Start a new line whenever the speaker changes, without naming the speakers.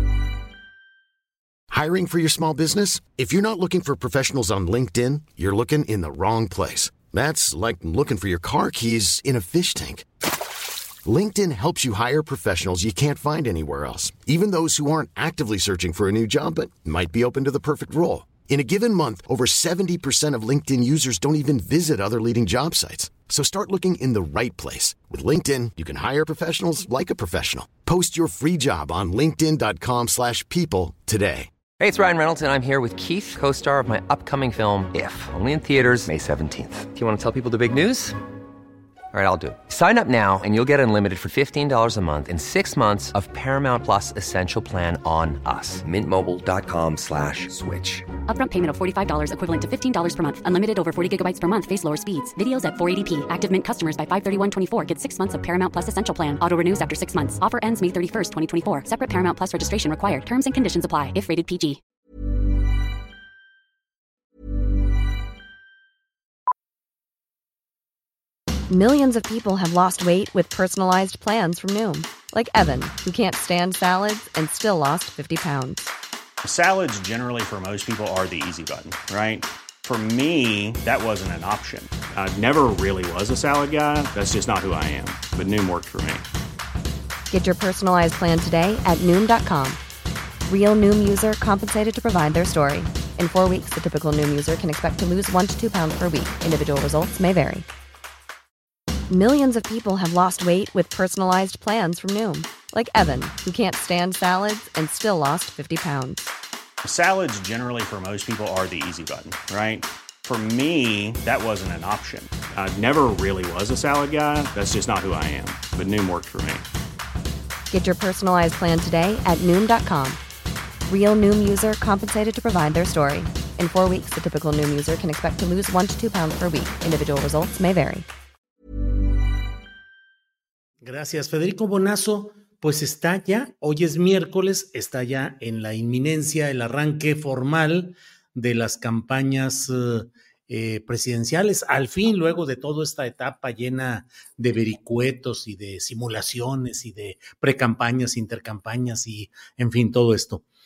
Hiring for your small business? If you're not looking for professionals on LinkedIn, you're looking in the wrong place. That's like looking for your car keys in a fish tank. LinkedIn helps you hire professionals you can't find anywhere else, even those who aren't actively searching for a new job but might be open to the perfect role. In a given month, over 70% of LinkedIn users don't even visit other leading job sites. So start looking in the right place. With LinkedIn, you can hire professionals like a professional. Post your free job on linkedin.com slash people today.
Hey, it's Ryan Reynolds, and I'm here with Keith, co-star of my upcoming film, If, only in theaters May 17th. Do you want to tell people the big news? All right, I'll do it. Sign up now and you'll get unlimited for $15 a month in six months of Paramount Plus Essential Plan on us. Mintmobile.com slash switch.
Upfront payment of $45 equivalent to $15 per month. Unlimited over 40 gigabytes per month. Face lower speeds. Videos at 480p. Active Mint customers by 531.24 get six months of Paramount Plus Essential Plan. Auto renews after six months. Offer ends May 31st, 2024. Separate Paramount Plus registration required. Terms and conditions apply if rated PG.
Millions of people have lost weight with personalized plans from Noom, like Evan, who can't stand salads and still lost 50 pounds.
Salads, generally, for most people, are the easy button, right? For me, that wasn't an option. I never really was a salad guy. That's just not who I am. But Noom worked for me.
Get your personalized plan today at Noom.com. Real Noom user compensated to provide their story. In four weeks, the typical Noom user can expect to lose one to two pounds per week. Individual results may vary. Millions of people have lost weight with personalized plans from Noom, like Evan, who can't stand salads and still lost 50 pounds.
Salads, generally, for most people, are the easy button, right? For me, that wasn't an option. I never really was a salad guy. That's just not who I am. But Noom worked for me.
Get your personalized plan today at Noom.com. Real Noom user compensated to provide their story. In four weeks, the typical Noom user can expect to lose one to two pounds per week. Individual results may vary.
Gracias, Federico Bonazo. Pues está ya, hoy es miércoles, está ya en la inminencia el arranque formal de las campañas eh, eh, presidenciales. Al fin, luego de toda esta etapa llena de vericuetos y de simulaciones y de precampañas, intercampañas y, en fin, todo esto.